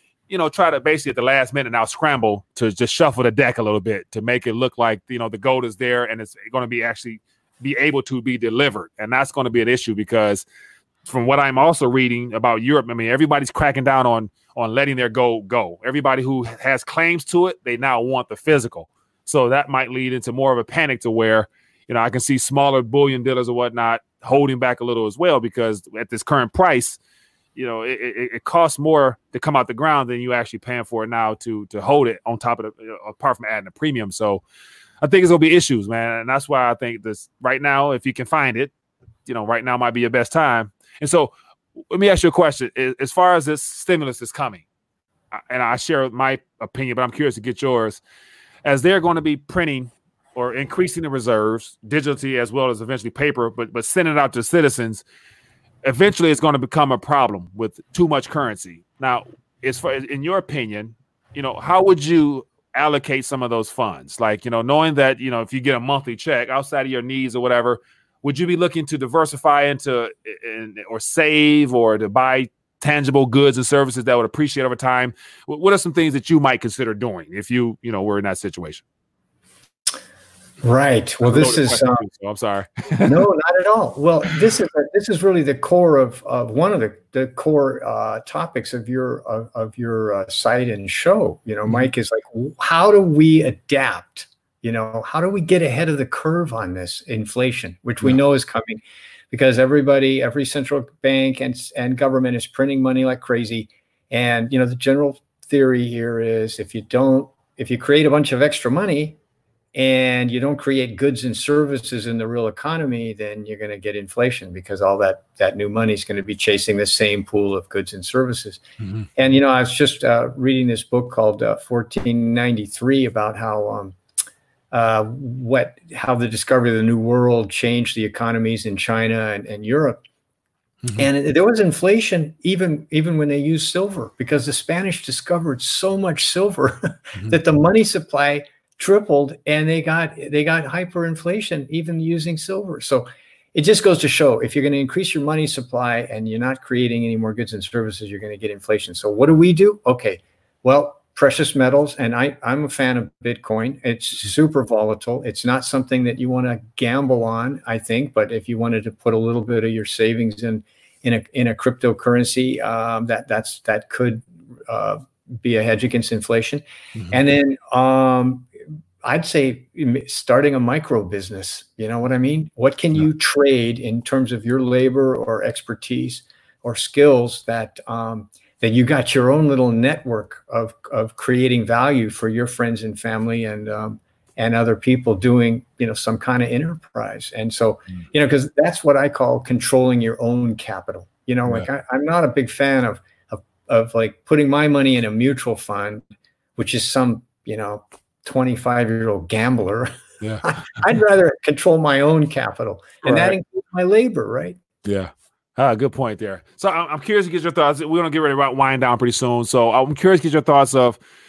you know, try to basically at the last minute now scramble to just shuffle the deck a little bit to make it look like you know the gold is there and it's going to be actually be able to be delivered, and that's going to be an issue because from what I'm also reading about Europe, I mean everybody's cracking down on on letting their gold go. Everybody who has claims to it, they now want the physical. So that might lead into more of a panic to where, you know, I can see smaller bullion dealers or whatnot holding back a little as well because at this current price, you know, it, it, it, costs more to come out the ground than you actually paying for it now to to hold it on top of the uh, apart from adding a premium. So I think it's gonna be issues, man, and that's why I think this right now, if you can find it, you know, right now might be your best time. And so, let me ask you a question: as far as this stimulus is coming, and I share my opinion, but I'm curious to get yours as they're going to be printing or increasing the reserves digitally as well as eventually paper, but but sending it out to citizens, eventually it's going to become a problem with too much currency. Now, as far in your opinion, you know, how would you allocate some of those funds? Like, you know, knowing that, you know, if you get a monthly check outside of your needs or whatever, would you be looking to diversify into in, or save or to buy tangible goods and services that would appreciate over time? What are some things that you might consider doing if you, you know, were in that situation? Right. Well, this is. Um, so I'm sorry. no, not at all. Well, this is this is really the core of, of one of the, the core uh, topics of your of, of your uh, site and show. You know, mm-hmm. Mike is like, how do we adapt? You know, how do we get ahead of the curve on this inflation, which we yeah. know is coming, because everybody, every central bank and and government is printing money like crazy, and you know the general theory here is if you don't if you create a bunch of extra money and you don't create goods and services in the real economy, then you're going to get inflation because all that that new money is going to be chasing the same pool of goods and services. Mm-hmm. And you know, I was just uh, reading this book called uh, 1493 about how um, uh, what how the discovery of the new world changed the economies in China and, and Europe. Mm-hmm. And there was inflation even even when they used silver because the Spanish discovered so much silver mm-hmm. that the money supply tripled and they got they got hyperinflation even using silver so it just goes to show if you're going to increase your money supply and you're not creating any more goods and services you're going to get inflation so what do we do okay well precious metals and I, i'm a fan of bitcoin it's super volatile it's not something that you want to gamble on i think but if you wanted to put a little bit of your savings in in a in a cryptocurrency um, that that's that could uh, be a hedge against inflation mm-hmm. and then um, I'd say starting a micro business. You know what I mean? What can you trade in terms of your labor or expertise or skills that um, that you got your own little network of of creating value for your friends and family and um, and other people doing you know some kind of enterprise. And so mm. you know because that's what I call controlling your own capital. You know, like I, I'm not a big fan of, of of like putting my money in a mutual fund, which is some you know 25 year old gambler. Yeah. I'd rather control my own capital, and right. that includes my labor, right? Yeah. Ah, good point there. So I'm, curious to get your thoughts. We're gonna get ready to wind down pretty soon. So I'm curious to get your thoughts of